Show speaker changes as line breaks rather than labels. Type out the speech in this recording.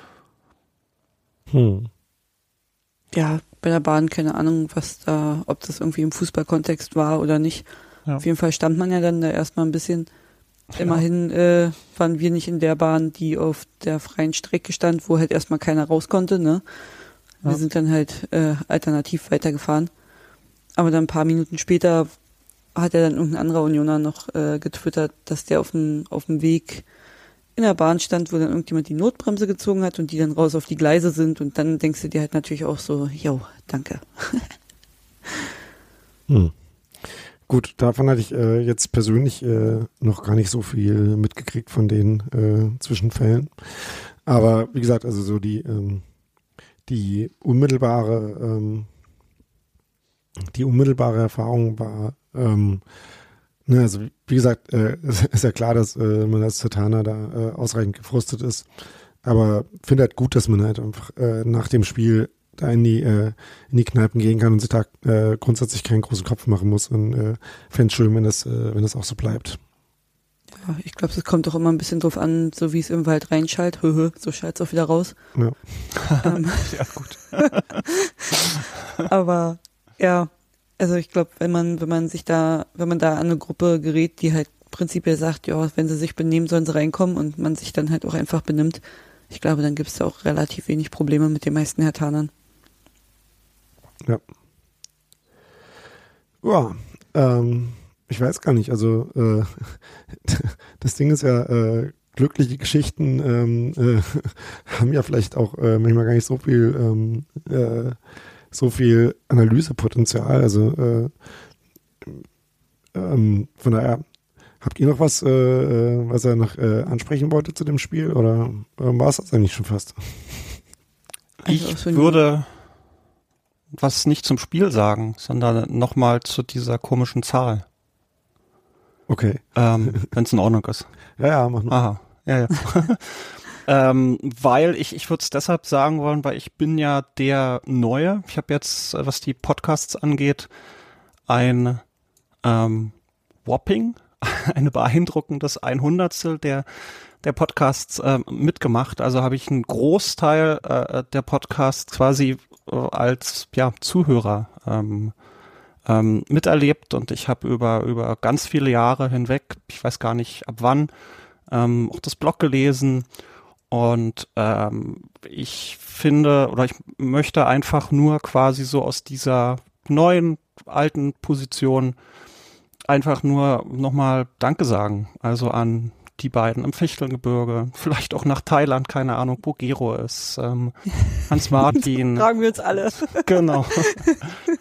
Hm. Ja, bei der Bahn keine Ahnung, was da, ob das irgendwie im Fußballkontext war oder nicht. Ja. Auf jeden Fall stand man ja dann da erstmal ein bisschen. Immerhin äh, waren wir nicht in der Bahn, die auf der freien Strecke stand, wo halt erstmal keiner raus konnte, ne? Wir ja. sind dann halt äh, alternativ weitergefahren. Aber dann ein paar Minuten später hat ja dann irgendein anderer Unioner noch äh, getwittert, dass der auf dem, auf dem Weg in der Bahn stand, wo dann irgendjemand die Notbremse gezogen hat und die dann raus auf die Gleise sind und dann denkst du dir halt natürlich auch so, yo, danke.
hm. Gut, davon hatte ich äh, jetzt persönlich äh, noch gar nicht so viel mitgekriegt von den äh, Zwischenfällen. Aber wie gesagt, also so die, ähm, die unmittelbare, ähm, die unmittelbare Erfahrung war, ähm, ne, also wie gesagt, äh, ist ja klar, dass äh, man als Satana da äh, ausreichend gefrustet ist. Aber finde halt gut, dass man halt einfach äh, nach dem Spiel da in die, äh, in die Kneipen gehen kann und sich da äh, grundsätzlich keinen großen Kopf machen muss. Und äh, fände es schön, wenn das, äh, wenn das auch so bleibt.
Ja, ich glaube, es kommt doch immer ein bisschen drauf an, so wie es im Wald reinschallt. Höhö, so schallt es auch wieder raus.
Ja.
Ähm,
Ja, gut.
aber ja, also ich glaube, wenn man, wenn man sich da, wenn man da an eine Gruppe gerät, die halt prinzipiell sagt, ja, wenn sie sich benehmen, sollen sie reinkommen und man sich dann halt auch einfach benimmt, ich glaube, dann gibt es da auch relativ wenig Probleme mit den meisten Hertanern.
Ja, ähm, ich weiß gar nicht. Also äh, das Ding ist ja, äh, glückliche Geschichten ähm, äh, haben ja vielleicht auch äh, manchmal gar nicht so viel ähm, äh, so viel Analysepotenzial. Also äh, ähm, von daher habt ihr noch was, äh, äh, was er noch äh, ansprechen wollte zu dem Spiel oder ähm, war es das eigentlich schon fast?
Also
Ich
so ein-
würde was nicht zum Spiel sagen, sondern nochmal zu dieser komischen Zahl,
Okay,
ähm, wenn es in Ordnung ist.
ja, ja, mach noch.
Aha, ja, ja. ähm, weil ich, ich würde es deshalb sagen wollen, weil ich bin ja der Neue. Ich habe jetzt, äh, was die Podcasts angeht, ein ähm, Whopping, eine beeindruckendes Einhundertstel der der Podcasts äh, mitgemacht. Also habe ich einen Großteil äh, der Podcasts quasi äh, als ja, Zuhörer ähm, ähm, miterlebt und ich habe über, über ganz viele Jahre hinweg, ich weiß gar nicht ab wann, ähm, auch das Blog gelesen und ähm, ich finde oder ich möchte einfach nur quasi so aus dieser neuen, alten Position einfach nur nochmal Danke sagen. Also an die beiden im Fichtelgebirge, vielleicht auch nach Thailand, keine Ahnung, wo Gero ist, ähm, Hans Martin,
Fragen wir uns alle.
genau.